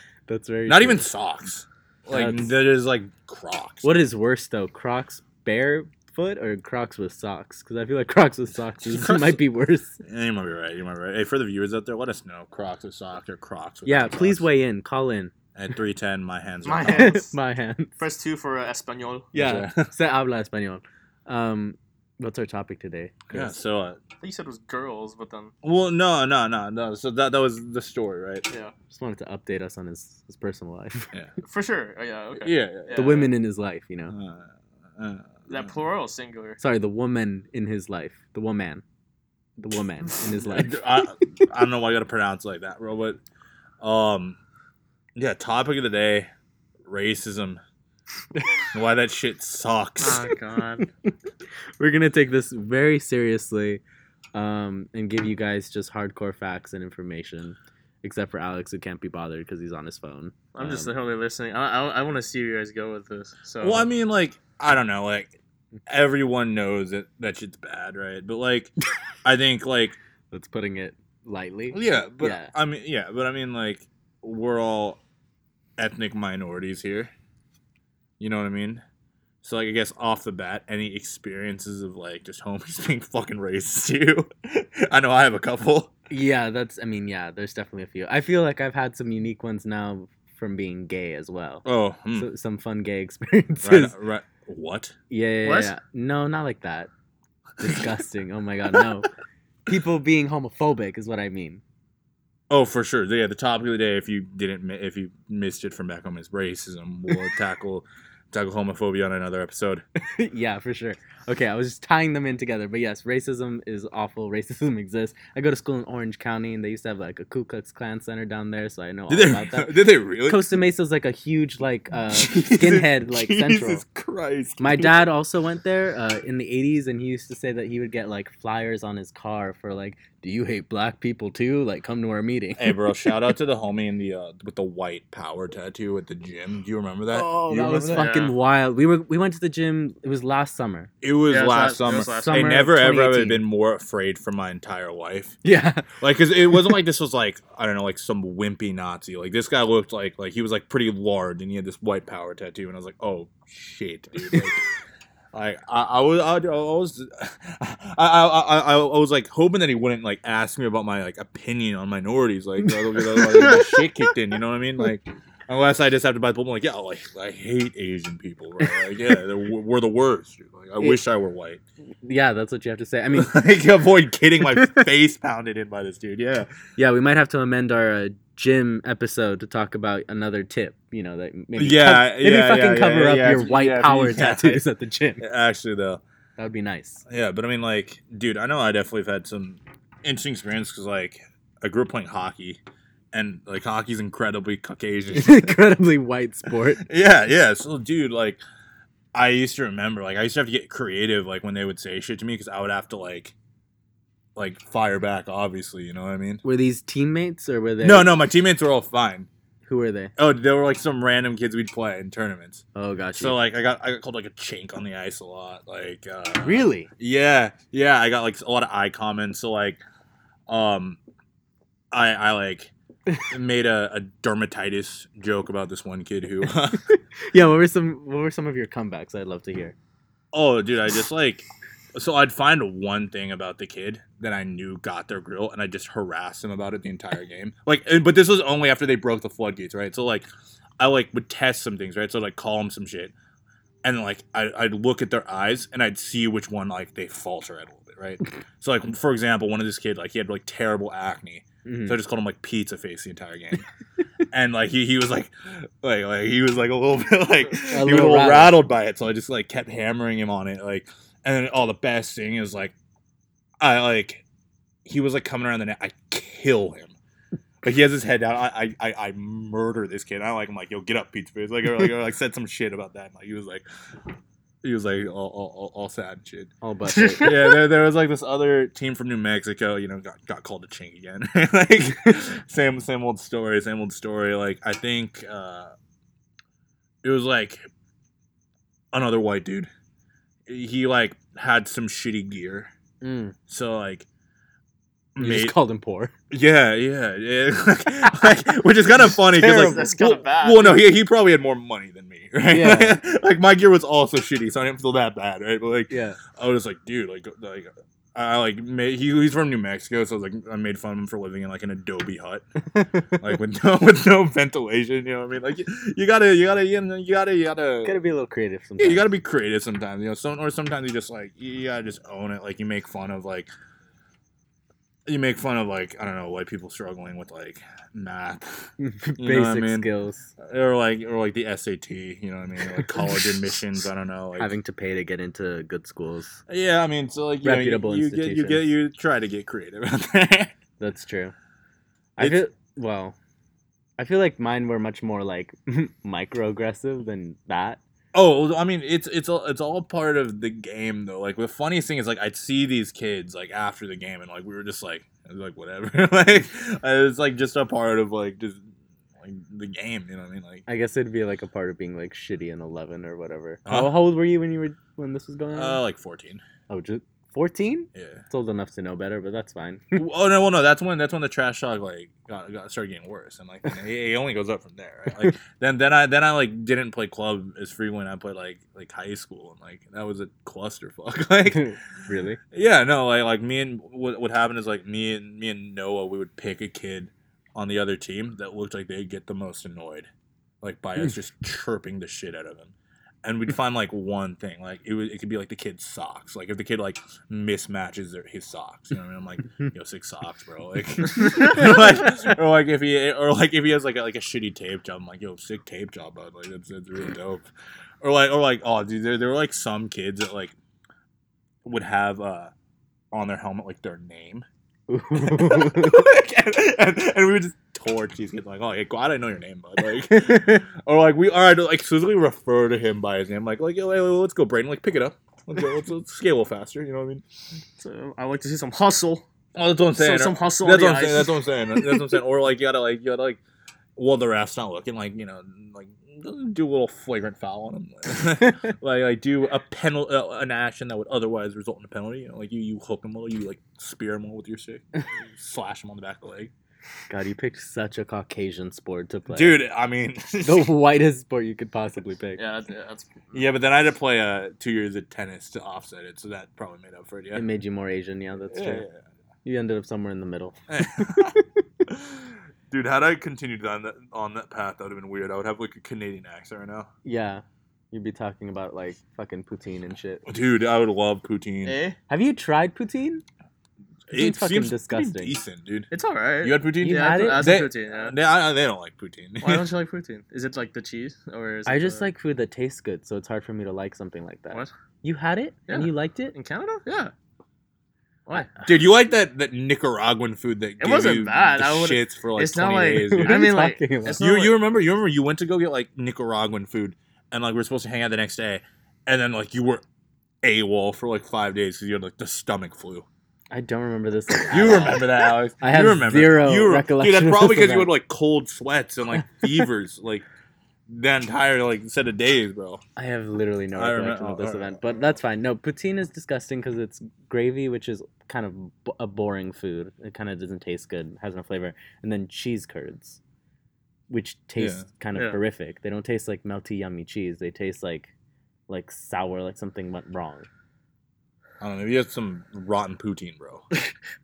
that's very Not true. even socks. Like That's- that is like Crocs. What is worse though, Crocs barefoot or Crocs with socks? Because I feel like Crocs with socks is, Crocs- might be worse. Eh, You might be right. You might be right. Hey, for the viewers out there, let us know Crocs with socks or Crocs. Yeah, without please socks. weigh in. Call in. At three ten, my hands. are My up. hands. My hand. Press two for uh, Espanol. Yeah. That's Se habla español. Um, what's our topic today? Yeah. Chris? So. Uh, I think you said it was girls, but then Well, no, no, no, no. So that that was the story, right? yeah, Just wanted to update us on his, his personal life. for sure. Oh, yeah, okay. Yeah. Yeah. The women in his life, you know. Uh, uh, Is that plural or singular? Sorry, the woman in his life. The woman. The woman in his life. I, I don't know why you got to pronounce it like that, bro. But, um, yeah. Topic of the day: racism. why that shit sucks. Oh, God. We're gonna take this very seriously, um, and give you guys just hardcore facts and information. Except for Alex, who can't be bothered because he's on his phone. I'm just Um, totally listening. I, I, I want to see where you guys go with this. So Well, I mean, like, I don't know, like. Everyone knows that that shit's bad, right? But like, I think like That's putting it lightly. yeah, but Yeah. I mean yeah, but I mean like we're all ethnic minorities here. You know what I mean? So like I guess off the bat, any experiences of like just homies being fucking racist to you? I know I have a couple. Yeah, that's. I mean, yeah, there's definitely a few. I feel like I've had some unique ones now from being gay as well. Oh, hmm. So, some fun gay experiences. right, right. What? Yeah, yeah, yeah, What? yeah. No, not like that. Disgusting. oh my god, no. people being homophobic is what I mean. Oh, for sure. Yeah, the topic of the day, if you didn't, mi- if you missed it from back home, is racism. We'll tackle tackle homophobia on another episode. yeah, for sure. Okay, I was just tying them in together. But yes, racism is awful. Racism exists. I go to school in Orange County, and they used to have like a Ku Klux Klan center down there, so I know all Did about they? that. Did they really? Costa Mesa is like a huge like uh, Jesus- skinhead like central. Jesus Christ. My dad also went there uh, in the 80s, and he used to say that he would get like flyers on his car for like, "Do you hate black people too? Like, come to our meeting." Hey, bro! Shout out to the homie in the uh, with the white power tattoo at the gym. Do you remember that? Oh, You that remember was that? fucking Yeah. wild. We were we went to the gym. It was last summer. It was Yeah, it's last not- it summer. was last I summer. never ever have 2018. been more afraid for my entire life. Yeah, Like, cause it wasn't like this was like I don't know, like some wimpy Nazi. Like this guy looked like like he was like pretty large, and he had this white power tattoo, and I was like, oh shit, dude. Like, like, I, I was I, I was I, I I I I was like hoping that he wouldn't like ask me about my like opinion on minorities. Like otherwise I'd get shit kicked in. You know what I mean? Like. Unless I just have to buy the book, I'm like, yeah, like I hate Asian people, right? Like, yeah, they're, we're the worst. dude. Like, I It- wish I were white. yeah, that's what you have to say. I mean, like, avoid getting my face pounded in by this dude. Yeah. yeah, we might have to amend our uh, gym episode to talk about another tip. You know, that maybe Yeah, co- maybe yeah, fucking yeah, cover yeah, up yeah, your yeah, white yeah, power yeah. tattoos at the gym. Actually, though, That would be nice. yeah, but I mean, like, dude, I know I definitely have had some interesting experience because, like, I grew up playing hockey, and like hockey's incredibly Caucasian. Incredibly white sport. yeah, yeah. So, dude, like, I used to remember, like, I used to have to get creative, like, when they would say shit to me because I would have to like, like, fire back. Obviously, you know what I mean? Were these teammates or were they? No, no, my teammates were all fine. Who were they? Oh, they were like some random kids we'd play in tournaments. Oh gosh. So like I got I got called like a chink on the ice a lot. Like uh, really? Yeah, yeah, I got like a lot of eye comments. So like, um, I I like made a, a dermatitis joke about this one kid who, Yeah. What were some What were some of your comebacks? I'd love to hear. oh dude, I just like, so I'd find one thing about the kid that I knew got their grill, and I just harassed him about it the entire game. Like, and- but this was only after they broke the floodgates, right? So like, I like would test some things, right? So like, call him some shit, and like I, I'd look at their eyes and I'd see which one like they falter at a little bit, right? so like for example, one of this kid like he had like terrible acne, Mhm. so I just called him like pizza face the entire game. and like he, he was like like like he was like a little bit like he was a little little rattled. rattled. by it. So I just like kept hammering him on it. Like and then all the best thing is like I like he was like coming around the net. I kill him. Like he has his head down. I I, I, I murder this kid. I like I'm like, yo, get up, pizza face. Like or, like, or, like said some shit about that. And, like he was like he was like all, all, all, all sad and shit All but it. yeah, there, there was like this other team from New Mexico, you know, got, got called to chink again. like same same old story, same old story. Like I think uh it was like another white dude. He like had some shitty gear. Mm. So like You just called him poor. yeah, yeah, yeah. like, which is kind of funny because Terrible. like, That's kinda well, bad. well, no, he, he probably had more money than me, right? Yeah. like my gear was also shitty, so I didn't feel that bad, right? But like, Yeah. I was like, dude, like, like, I like made. He, he's from New Mexico, so I was like, I made fun of him for living in like an adobe hut, like with no with no ventilation. You know what I mean? Like, you, you gotta, you gotta, you know, you gotta, you gotta. Gotta be a little creative yeah, sometimes. you gotta be creative sometimes, you know. Some or sometimes you just like you, you gotta just own it. Like you make fun of like you make fun of like I don't know white people struggling with like math Basic know what I mean? skills. or like or like the SAT. You know what I mean? Or, like college admissions. I don't know. Like, Having to pay to get into good schools. yeah, I mean, so like you, know, you- Reputable you get you get institutions. you try to get creative out there. That's true. I feel It's- well. I feel like mine were much more like microaggressive than that. Oh, well, I mean, it's it's all it's all part of the game though. Like the funniest thing is like I'd see these kids like after the game, and like we were just like it was, like whatever, like it's like just a part of like just like the game. You know what I mean? Like I guess it'd be like a part of being like shitty in eleven or whatever. Huh? How, how old were you when you were when this was going on? Uh-huh. uh, like fourteen. oh, just fourteen. Yeah. It's old enough to know better, but that's fine. oh no, well no, that's when that's when the trash talk like got, got started getting worse, and like it, it only goes up from there. Right? Like then then I then I like didn't play club as frequently. I played like like high school, and like that was a clusterfuck. Like really? Yeah, no, like like me and what what happened is like me and me and Noah, we would pick a kid on the other team that looked like they'd get the most annoyed, like by us just chirping the shit out of him, and we'd find like one thing. Like it was, it could be like the kid's socks. Like if the kid like mismatches their, his socks, you know what I mean? I'm like, yo, sick socks, bro. Like, like, or like if he or like if he has like a, like a shitty tape job, I'm like, yo, sick tape job, bud. Like that's that's really dope. Or like or like oh dude, there there were like some kids that like would have uh on their helmet like their name. and, and, and we would just torch these kids like, oh yeah, glad I know your name, bud. Like or like we are like specifically refer to him by his name, like like yo, hey, let's go, Brayden, like pick it up, let's, go, let's, let's scale a little faster. You know what I mean? So I like to see some hustle. Oh, that's what I'm So, saying. some hustle that's on what the I'm saying. ice. That's what I'm saying. That's what I'm saying. Or like you gotta like you gotta like while the ref's not looking, like you know, like do a little flagrant foul on him, like like do a penalty, uh, an action that would otherwise result in a penalty. You know, like you you hook him a little, you like spear him a little with your stick, you slash him on the back of the leg. God, you picked such a Caucasian sport to play. Dude, I mean, the whitest sport you could possibly pick. Yeah, that's, yeah, that's yeah, but then I had to play uh, two years of tennis to offset it, so that probably made up for it. Yeah, It made you more Asian. Yeah, that's Yeah, true. You ended up somewhere in the middle. yeah, yeah. Dude, had I continued on that on that path, that would have been weird. I would have like a Canadian accent right now. Yeah, you'd be talking about like fucking poutine and shit. Dude, I would love poutine. eh? Have you tried poutine? it It's fucking seems disgusting. pretty decent, dude. It's all right. You had poutine? You yeah, had I, it? I, They- poutine. Yeah. They, I, I- they don't like poutine. Why don't you like poutine? Is it like the cheese or is it I just the- like food that tastes good, so it's hard for me to like something like that. What? You had it and Yeah. you liked it. in Canada? Yeah. Why? dude, you like that, that Nicaraguan food that gave wasn't you bad. the I would've- shits for like it's 20 not like days, dude. I mean like Talking about- it's you, not you like- remember you remember you went to go get like Nicaraguan food and like we were supposed to hang out the next day and then like you were AWOL for like five days because you had like the stomach flu. I don't remember this. Like, You at all. remember that, Alex? I have you remember. zero you recollection Dude, of that's probably this because you had event. like cold sweats and like fevers like that entire like set of days, bro. I have literally no I remem- recollection oh, of this alright, event, alright. but that's fine. No, poutine is disgusting because it's gravy, which is kind of b- a boring food. It kind of doesn't taste good, has no flavor, and then cheese curds, which taste kind of Yeah. horrific. They don't taste like melty, yummy cheese. They taste like like sour, like something went wrong. I don't know. You had some rotten poutine, bro.